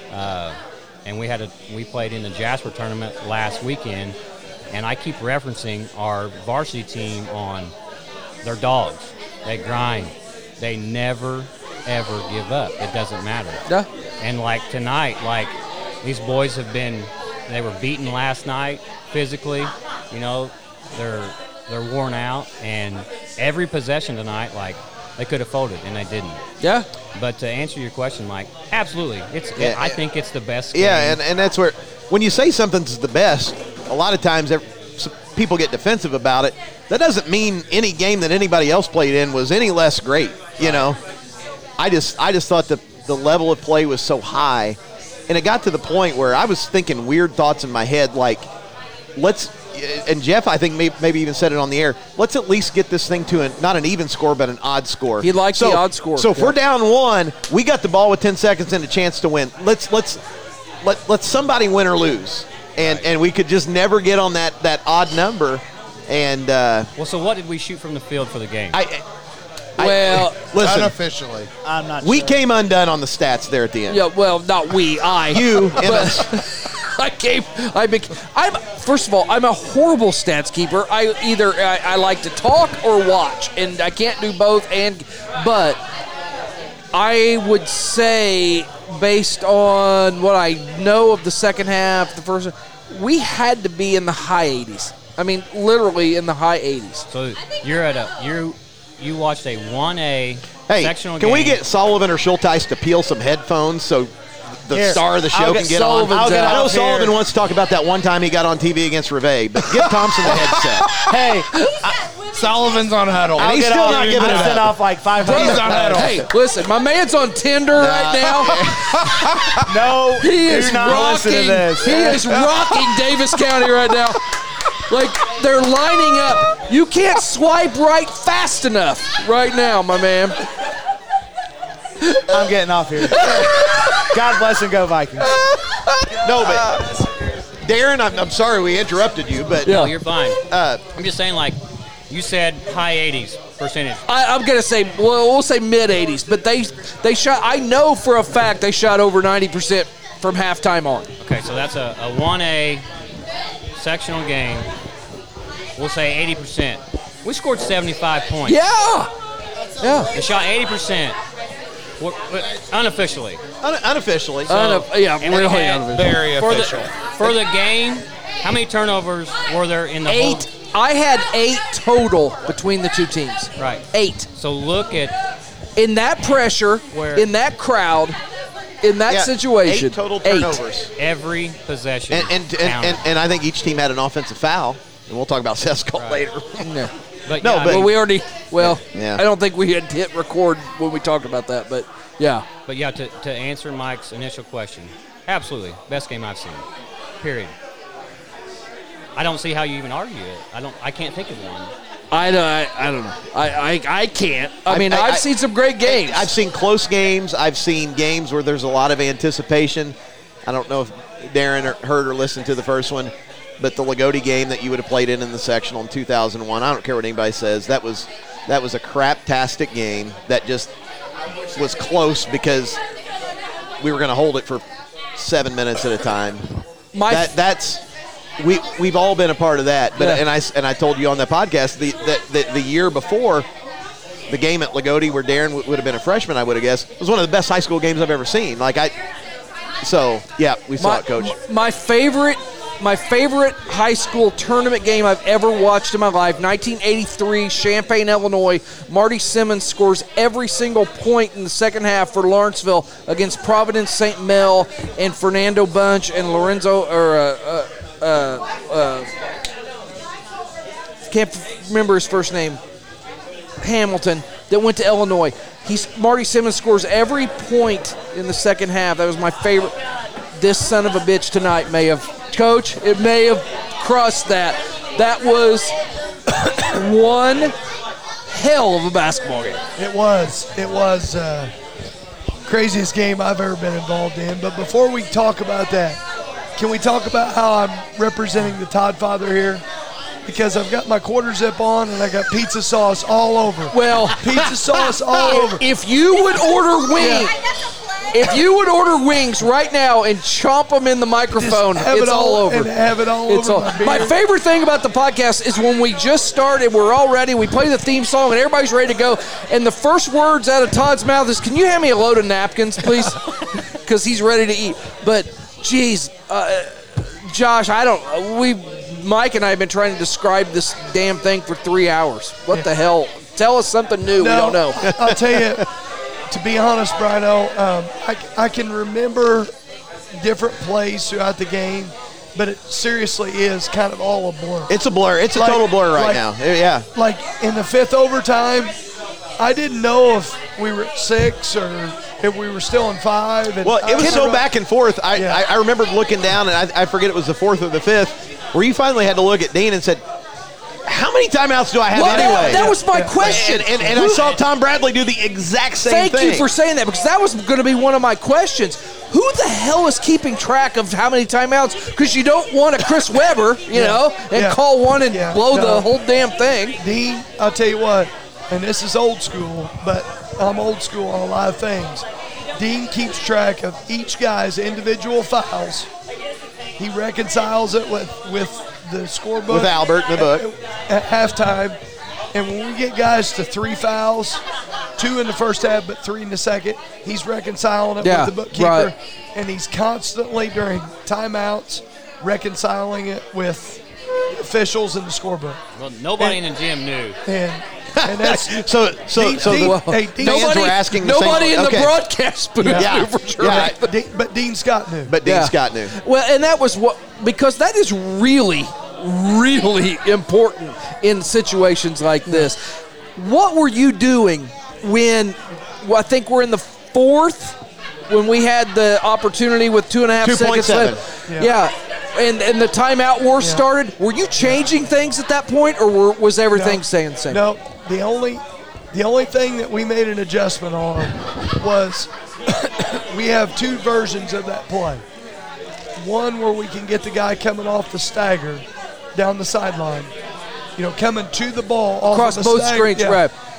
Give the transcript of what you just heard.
Uh, and we had a we played in the Jasper tournament last weekend, and I keep referencing our varsity team on their dogs. They grind. They never ever give up. It doesn't matter. Yeah. And like tonight, like these boys have been, they were beaten last night physically. You know, they're they're worn out, and every possession tonight, like they could have folded and they didn't. Yeah. But to answer your question, Mike, absolutely, it's. Yeah, I yeah. think it's the best. Yeah, and, and that's where when you say something's the best, a lot of times people get defensive about it. That doesn't mean any game that anybody else played in was any less great. You know, I just I just thought the the level of play was so high, and it got to the point where I was thinking weird thoughts in my head, like let's. And Jeff, I think may, maybe even said it on the air. Let's at least get this thing to a, not an even score, but an odd score. He likes so, the odd score, So if yeah. we're down one, we got the ball with ten seconds and a chance to win. Let's let's let let somebody win or lose, and and we could just never get on that that odd number, and uh, well, so what did we shoot from the field for the game? I. I- Well, listen, Unofficially. I'm not we sure. came undone on the stats there at the end. yeah. Well, not we. I. You and But- us. I came. I bec I'm. First of all, I'm a horrible stats keeper. I either I, I like to talk or watch, and I can't do both. And but I would say, based on what I know of the second half, the first, we had to be in the high 80s. I mean, literally in the high 80s. so you're at a you you watched a one A Hey, sectional can game. we get Sullivan or Schulteis to peel some headphones so the Here, star of the show get can get Sullivan's on? I'll get I know up here. Sullivan wants to talk about that one time he got on TV against Reve, but give Thompson the headset. Hey, Sullivan's on huddle. And he's still off, not giving I it up. off like 500. He's on huddle. Hey, listen, my man's on Tinder right now. No, He is not rocking. to this. He is rocking Daviess County right now. Like they're lining up. You can't swipe right fast enough right now, my man. I'm getting off here. God bless and go Vikings. No, but Darren, I'm, I'm sorry we interrupted you, but No, you're fine. uh, I'm just saying, like, you said high 80s percentage. I, I'm gonna say, well, we'll say mid 80s, but they they shot. I know for a fact they shot over 90 percent from halftime on. Okay, so that's a, a 1A sectional game. We'll say 80%. We scored 75 points. Yeah, yeah. They shot 80%. We're- we're- unofficially. un- unofficially. Uno- yeah, really and- unofficial. Very For the, official. for the game, how many turnovers were there in the Eight. whole? I had eight total between the two teams. Right. Eight. So look at In that pressure, Where- in that crowd, in that Yeah, situation, eight total eight. turnovers. every possession. And and, and, and and I think each team had an offensive foul, and we'll talk about Sesco Right. later. Yeah. But no, yeah, but- Well, we already. Well, Yeah. I don't think we had hit record when we talked about that, but yeah. But yeah, to, to answer Mike's initial question, absolutely best game I've seen. Period. I don't see how you even argue it. I don't. I can't think of one. I, I, I don't know. I, I, I can't. I, I- mean, I- I, have I- seen some great games. I've seen close games. I've seen games where there's a lot of anticipation. I don't know if Darren heard or listened to the first one, but the Loogootee game that you would have played in in the sectional in 2001. I don't care what anybody says. That was that was a crap-tastic game that just was close because we were going to hold it for seven minutes at a time. My that that's we we've all been a part of that. But Yeah. and I and I told you on the podcast the that the, the year before the game at Loogootee where Darren w- would have been a freshman, I would have guessed was one of the best high school games I've ever seen. Like I, so yeah, we saw my, it, coach. My favorite, my favorite high school tournament game I've ever watched in my life. 1983, Champaign, Illinois. Marty Simmons scores every single point in the second half for Lawrenceville against Providence St. Mel and Fernando Bunch and Lorenzo or uh, uh, uh, uh, can't remember his first name. Hamilton that went to Illinois. He's Marty Simmons scores every point in the second half. That was my favorite. This son of a bitch tonight may have, coach. It may have crossed that. That was one hell of a basketball game. It was. It was uh, craziest game I've ever been involved in. But before we talk about that, can we talk about how I'm representing the TodFather here? Because I've got my quarter zip on and I got pizza sauce all over. Well, Pizza sauce all over. if you would order wings, if you would order wings right now and chomp them in the microphone, have it's it all, over. And have it all It's over all, my my favorite thing about the podcast is when we just started, we're all ready, we play the theme song, and everybody's ready to go. And the first words out of Todd's mouth is, "Can you hand me a load of napkins, please?" Because he's ready to eat. But, geez, uh, Josh, I don't. We, Mike and I have been trying to describe this damn thing for three hours. What the hell? Tell us something new. we don't know. I'll tell you, to be honest, Bryno, um, I, I can remember different plays throughout the game, but it seriously is kind of all a blur. It's a blur. It's a Like- total blur right like- now. Yeah. like in the fifth overtime, I didn't know if we were at six or if we were still in five. And Well, it was so back and forth. I, Yeah. I, I remember looking down, and I, I forget it was the fourth or the fifth, where you finally had to look at Dean and said, "How many timeouts do I have Well, that- anyway?" that was my question. and, and, and I saw Tom Bradley do the exact same thing. Thank thing. you for saying that because that was going to be one of my questions. Who the hell is keeping track of how many timeouts? Because you don't want a Chris Webber, you Yeah. know, and Yeah. call one and Yeah. blow the whole damn thing. Dean, I'll tell you what, and this is old school, but I'm old school on a lot of things. Dean keeps track of each guy's individual fouls. He reconciles it with with the scorebook With Albert in the book. at, at halftime. And when we get guys to three fouls, two in the first half, but three in the second, he's reconciling it Yeah, with the bookkeeper, right. and he's constantly during timeouts reconciling it with officials in the scorebook. Well, nobody in the gym knew. And and that's So, so, Dean- so Dean- the, hey, Dean- fans Nobody, were asking the same- nobody in okay. the broadcast booth Yeah. knew for sure. Yeah. Dean, but Dean Scott knew. but Dean Yeah. Scott knew. Well, and that was what because that is really, really important in situations like this. What were you doing when? Well, I think we're in the fourth when we had the opportunity with two and a half seconds 2.7. left. Yeah. and and the timeout war started. Were you changing things at that point, or were, was everything No. staying the same? No, the only the only thing that we made an adjustment on was we have two versions of that play. One where we can get the guy coming off the stagger down the sideline, you know, coming to the ball off Across of the both stagger, screens, yeah, right?